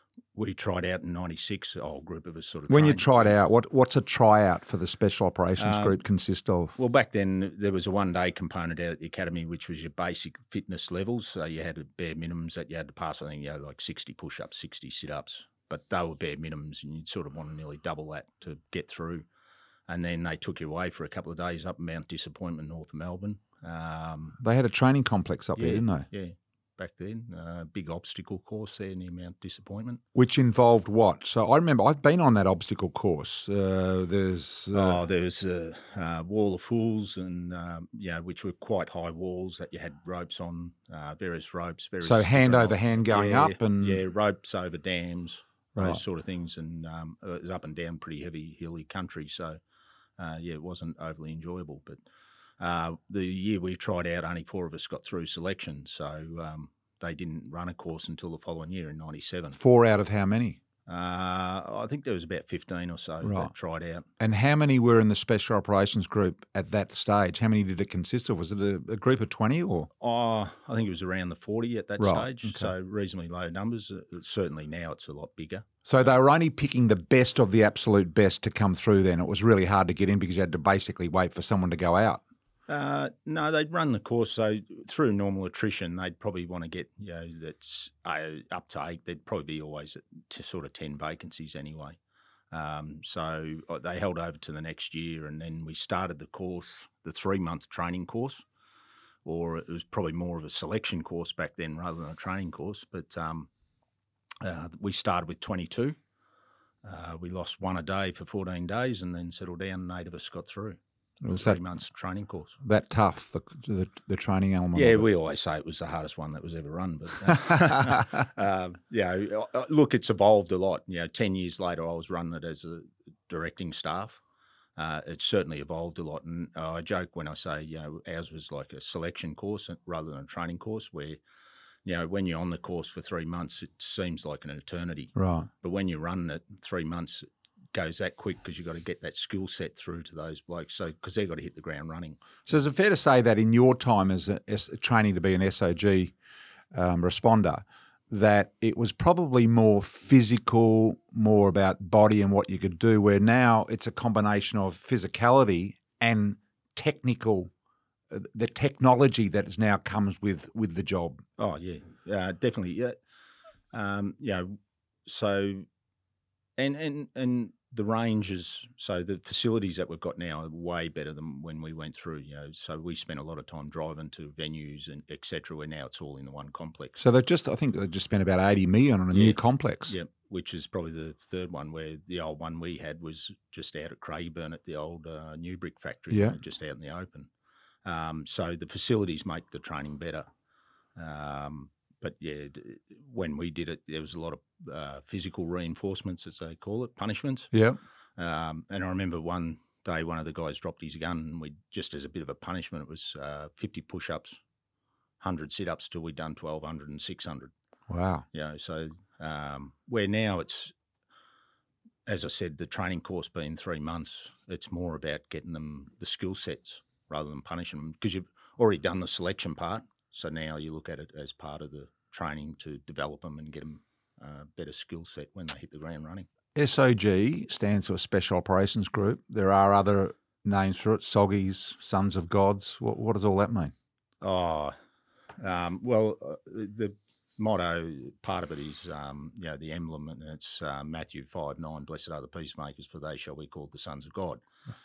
we tried out in '96. A whole group of us sort of. When trained. you tried out, what what's a tryout for the special operations Um, group consist of? Well, back then there was a one day component out at the academy, which was your basic fitness levels. So you had bare minimums that you had to pass. I think you know, like sixty push ups, sixty sit ups, but they were bare minimums, and you'd sort of want to nearly double that to get through. and then they took you away for a couple of days up Mount Disappointment, north of Melbourne. Um, They had a training complex up there, didn't they? Yeah, back then, uh, big obstacle course there near Mount Disappointment. Which involved what? So I remember I've been on that obstacle course. Uh, there's uh, oh, there was a uh, wall of fools, and um, yeah, which were quite high walls that you had ropes on, uh, various ropes, various so hand over hand going yeah, up and yeah, ropes over dams, Right. those sort of things, and um, it was up and down pretty heavy hilly country. So uh, yeah, it wasn't overly enjoyable. But uh, the year we tried out, only four of us got through selection, so um, they didn't run a course until the following year in '97. four out of how many? Uh, I think there was about 15 or so Right. that tried out. And how many were in the special operations group at that stage? How many did it consist of? Was it a, a group of 20 or? Oh, I think it was around the 40 at that Right, stage. okay. So reasonably low numbers. Uh, Certainly now it's a lot bigger. So they were only picking the best of the absolute best to come through then. It was really hard to get in because you had to basically wait for someone to go out. Uh, no, they'd run the course. So through normal attrition, they'd probably want to get, you know, that's uh, up to eight. There'd probably be always to sort of 10 vacancies anyway. Um, so uh, they held over to the next year, and then we started the course, the three month training course, or it was probably more of a selection course back then rather than a training course. But um, uh, we started with 22. Uh, we lost one a day for 14 days and then settled down, and eight of us got through. It was three that, months training course. that tough, the, the, the training element. Yeah, we always say it was the hardest one that was ever run, but uh, um, yeah, uh, look, it's evolved a lot. You know, ten years later, I was running it as a directing staff. Uh, it's certainly evolved a lot, and uh, I joke when I say, you know, ours was like a selection course rather than a training course, where you know when you're on the course for three months, it seems like an eternity, Right. but when you're running it three months. Goes that quick because you've got to get that skill set through to those blokes. So because they've got to hit the ground running. So is it fair to say that in your time as a, as training to be an SOG um, responder, that it was probably more physical, more about body and what you could do, where now it's a combination of physicality and technical, uh, the technology that is now comes with with the job. Oh yeah, uh, definitely. Yeah, um, you know, so and and and the ranges. So the facilities that we've got now are way better than when we went through. You know, so we spent a lot of time driving to venues and etc. Where now it's all in the one complex. So they've just, I think, they've just spent about eighty million on a Yeah. new complex. Yeah, which is probably the third one. Where the old one we had was just out at Craigieburn at the old uh, New Brick factory. Yeah. you know, just out in the open. Um, so the facilities make the training better. Um, but yeah, when we did it, there was a lot of uh, physical reinforcements, as they call it, punishments. Yeah. Um, and I remember one day one of the guys dropped his gun, and we just as a bit of a punishment, it was uh, 50 push ups, 100 sit ups till we'd done 1,200 and 600 Wow. you know so um, where now it's as i said the training course being three months it's more about getting them the skill sets rather than punishing them because you've already done the selection part so now you look at it as part of the training to develop them and get them uh, better skill set when they hit the ground running SOG stands for Special Operations Group. There are other names for it: Soggies, Sons of Gods. What, what does all that mean? Oh, um, well, uh, the motto, part of it is, um, you know, the emblem, and it's uh, Matthew 5 9, blessed are the peacemakers, for they shall be called the sons of God,